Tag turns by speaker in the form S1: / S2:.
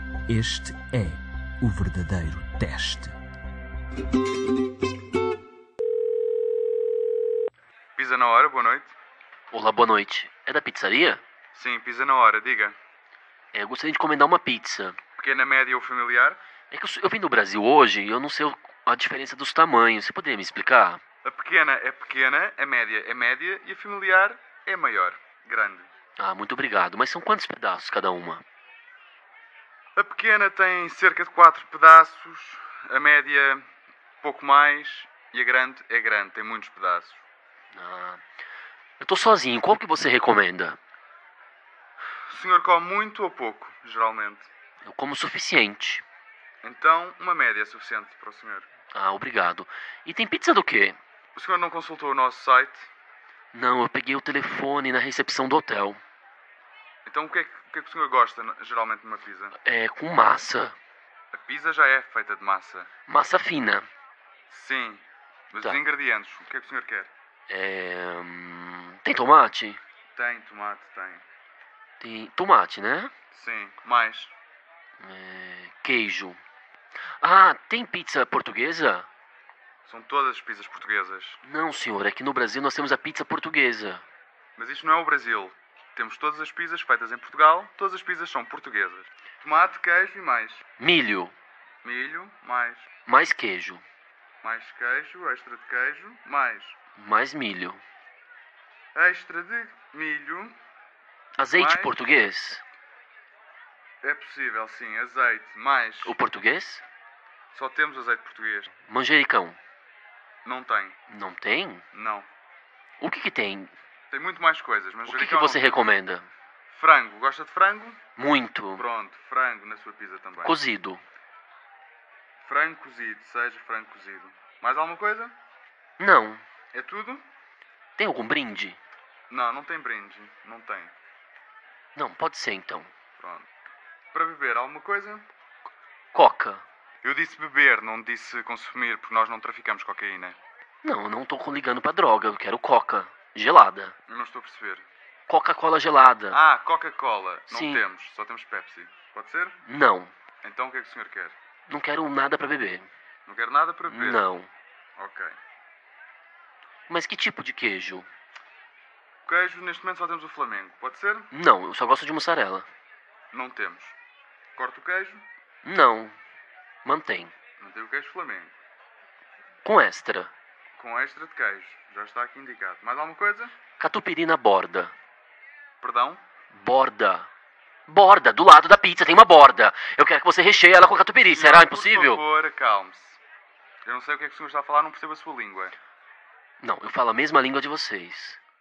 S1: Este é o verdadeiro teste.
S2: Pisa na hora, boa noite.
S3: Olá, boa noite. É da pizzaria?
S2: Sim, pisa na hora, diga.
S3: É, eu gostaria de encomendar uma pizza.
S2: Pequena, média ou familiar?
S3: É que eu, sou- eu vim do Brasil hoje e eu não sei o- a diferença dos tamanhos. Você poderia me explicar?
S2: A pequena é pequena, a média é média e a familiar é maior, grande.
S3: Ah, muito obrigado. Mas são quantos pedaços cada uma?
S2: A pequena tem cerca de 4 pedaços, a média pouco mais e a grande é grande, tem muitos pedaços.
S3: Ah, eu tô sozinho. Qual que você recomenda?
S2: O senhor come muito ou pouco, geralmente?
S3: Eu como o suficiente.
S2: Então, uma média é suficiente para o senhor.
S3: Ah, obrigado. E tem pizza do quê?
S2: O senhor não consultou o nosso site?
S3: Não, eu peguei o telefone na recepção do hotel.
S2: Então, o que é que, o, que é que o senhor gosta na- geralmente numa pizza?
S3: É com massa.
S2: A pizza já é feita de massa.
S3: Massa fina.
S2: Sim, mas
S3: Tá.
S2: os ingredientes, o que é que o senhor quer?
S3: É, hum, Tem tomate?
S2: Tem tomate, tem.
S3: Tem tomate, né?
S2: Sim, mais.
S3: É, Queijo. Ah, tem pizza portuguesa?
S2: São todas as pizzas portuguesas.
S3: Não, senhor, aqui no Brasil nós temos a pizza portuguesa.
S2: Mas isto não é o Brasil. Temos todas as pizzas feitas em Portugal, todas as pizzas são portuguesas. Tomate, queijo e mais.
S3: Milho,
S2: Milho, mais.
S3: mais queijo,
S2: Mais queijo, extra de queijo, mais.
S3: mais milho.
S2: Extra de milho,
S3: Azeite
S2: Mais?
S3: português?
S2: é possível, sim. Azeite, mais.
S3: O português?
S2: Só temos azeite português.
S3: Manjericão.
S2: Não tem,
S3: Não tem?
S2: não.
S3: O que que tem?
S2: Tem muito mais coisas, mas
S3: O que que
S2: jericão não
S3: você
S2: tem.
S3: recomenda?
S2: Frango, gosta de frango?
S3: Muito.
S2: Pronto, frango na sua pizza também.
S3: Cozido.
S2: Frango cozido, seja frango cozido. Mais alguma coisa?
S3: Não.
S2: É tudo?
S3: Tem algum brinde?
S2: Não, não tem brinde. Não tem.
S3: Não, pode ser então.
S2: Pronto. Para beber alguma coisa?
S3: Coca.
S2: Eu disse beber, não disse consumir, porque nós não traficamos cocaína.
S3: Não, eu não tô ligando pra droga, eu quero coca. Gelada.
S2: Eu não estou a perceber.
S3: Coca-Cola gelada.
S2: Ah, Coca-Cola. Não
S3: Sim.
S2: temos, só temos Pepsi. Pode ser?
S3: Não.
S2: Então o que é que o senhor quer?
S3: Não quero nada pra beber.
S2: Não quer nada para beber?
S3: Não.
S2: Ok.
S3: Mas que tipo de queijo?
S2: Queijo, neste momento só temos o Flamengo. Pode ser?
S3: Não, eu só gosto de mussarela.
S2: Não temos. Corta o queijo,
S3: Não. Mantém.
S2: não tem o queijo Flamengo.
S3: Com extra.
S2: Com extra de queijo. Já está aqui indicado. Mais alguma coisa?
S3: Catupiry na borda.
S2: Perdão?
S3: Borda. Borda. Do lado da pizza tem uma borda. Eu quero que você recheie ela com catupiry. Será
S2: Senhor,
S3: impossível?
S2: Por favor, acalme-se. Eu não sei o que é que o senhor está a falar, não percebo a sua língua.
S3: Não, eu falo a mesma língua de vocês.